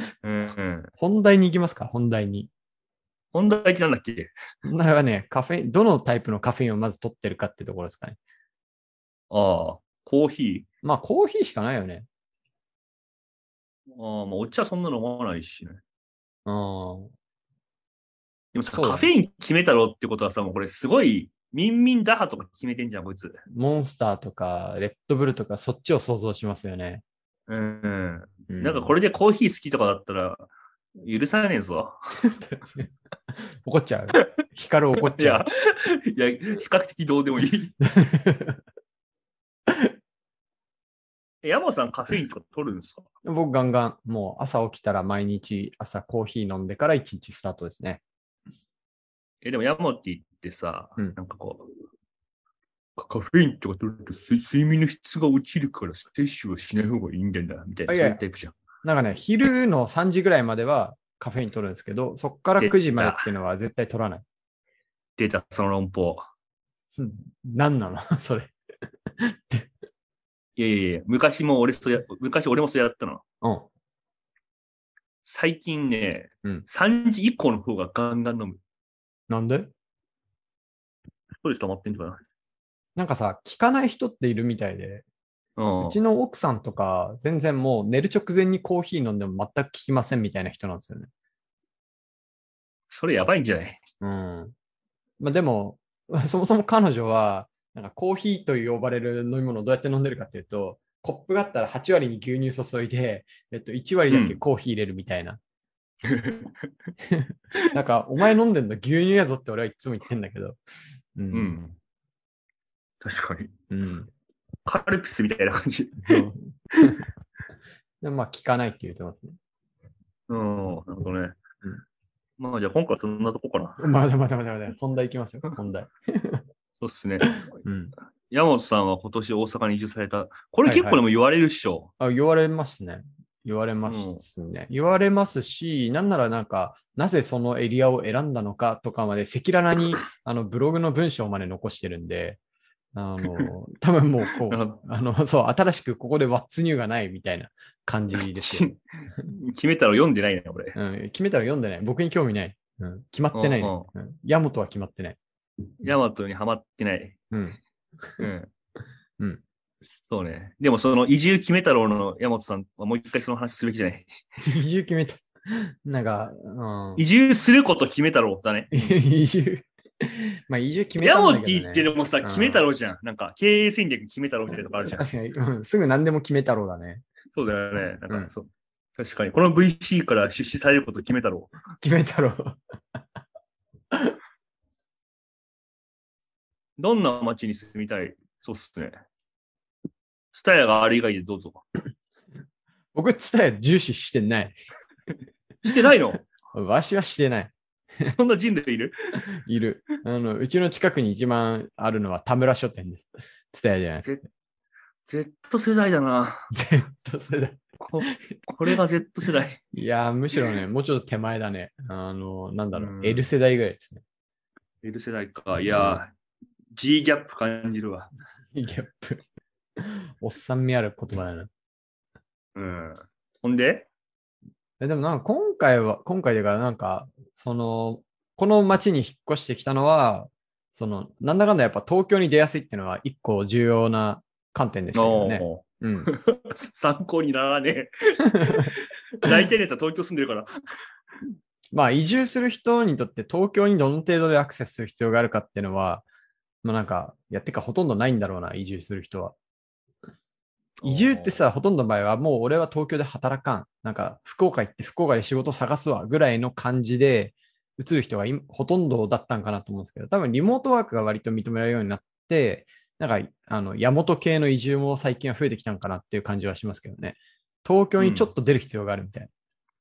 うんうん。本題に行きますか、本題に。本題ってなんだっけ本題はね、カフェイン、どのタイプのカフェインをまず取ってるかってところですかね。ああ、コーヒまあ、コーヒーしかないよね。ー。ああ、まあ、お茶そんなの飲まないしね。うん。でもさ、そうだねカフェイン決めたろってことはさ、もうこれすごいミンミン打破とか決めてんじゃん、こいつ。モンスターとか、レッドブルとか、そっちを想像しますよね。うん。うなんかこれでコーヒー好きとかだったら、許さねえぞ。怒っち ゃう。光る怒っいちゃや、いや、比較的どうでもいい。え山本さん、カフェインとか取るんですかう。 僕ガンガン、もう朝起きたら毎日朝コーヒー飲んでから一日スタートですね。え、でも山本ってさ、うんなんかこう、カカフェインとか取ると睡睡眠の質が落ちるから摂取はしない方がいいんだよな、みたいな、あいそうやいうタイプじゃん。なんかね、昼の3時ぐらいまではカフェイン取るんですけど、そっから9時までっていうのは絶対取らない。データ、その論法。うん何なの それ。いやいやいや、昔も俺そうや、昔俺もそうやったの。うん。最近ね、うん3時以降の方がガンガン飲む。なんでストレス溜まってんのかなんかさ、聞かない人っているみたいで、なうんう。ちの奥さんとか、全然もう寝る直前にコーヒー飲んでも全く効きませんみたいな人なんですよね。それやばいんじゃないうん。まあでも、 そもそも彼女は、なんかコーヒーと呼ばれる飲み物をどうやって飲んでるかっていうと、コップがあったら8割に牛乳注いで、えっと、1割だけコーヒー入れるみたいな。 なんか、お前飲んでんの牛乳やぞって俺はいつも言ってんだけど。う。うんん。確かに。うん。カルピスみたいな感じ。そう でもまあ、聞かないって言ってますね。うん。なるほどね。まあじゃあ今回はそんなとこかな。まだまだまだまだ。本題いきますよ、本題。そうっすね。うん。山本さんは今年大阪に移住された。これ結構でも言われるっしょ。あ、言われますね。言われますね。言われますし、なんならなんか、なぜそのエリアを選んだのかとかまで、赤裸々にあのブログの文章まで残してるんで、あ の、多分もうこなう、んかあの、そう、新しくここでワッツニューがないみたいな感じです よ。決めたら読んでないね、俺。うん、決めたら読んでない。僕に興味ない。うん、決まってない、ねうんうんうん。ヤモトは決まってない。ヤマトにはまってない。うん。うん。うん。そうね。でもその移住決めたろうの山本さんはもう一回その話すべきじゃない。移住決めた。なんか、うん移住すること決めたろうだね。 移住。まあ移住決めたヤんだモけテど、ね。ィってでもさ、うん決めたろうじゃん。なんか経営戦略決めたろうみたいなとこあるじゃん。確かに、うん、すぐ何でも決めたろうだね。 そうだよね。なんか、うんそう。確かに。この VC から出資されること決めたろう。決めたろう。どんな街に住みたいそうっすね。スタヤがある以外でどうぞ。僕、ツタヤ重視してない。してな いのわしはしてない。そんな人類いるいる。あの、うちの近くに一番あるのは田村書店です。ツタヤじゃない。 ?Z 世代だな。 Z 世代。ここれが Z 世代。いやー、むしろね、もうちょっと手前だね。あの、なんだろう、うん L 世代ぐらいですね。 L 世代か。いやー、G ギャップ感じるわ。ギャップ。おっさん味ある言葉だな。うん。ほんでえでもなんか今回は、今回だからなんか、その、この町に引っ越してきたのは、その、なんだかんだやっぱ東京に出やすいっていうのは一個重要な観点でしたよね。おうん。ー参考にならねえ。大体ネタ東京住んでるから。まあ移住する人にとって東京にどの程度でアクセスする必要があるかっていうのは、まあなんか、いやってかほとんどないんだろうな、移住する人は。移住ってさ、ほとんどの場合はもう俺は東京で働かん。なんか福岡行って福岡で仕事探すわぐらいの感じで移る人が今ほとんどだったんかなと思うんですけど、多分リモートワークが割と認められるようになって、なんかあの山本系の移住も最近は増えてきたんかなっていう感じはしますけどね。東京にちょっと出る必要があるみたいな。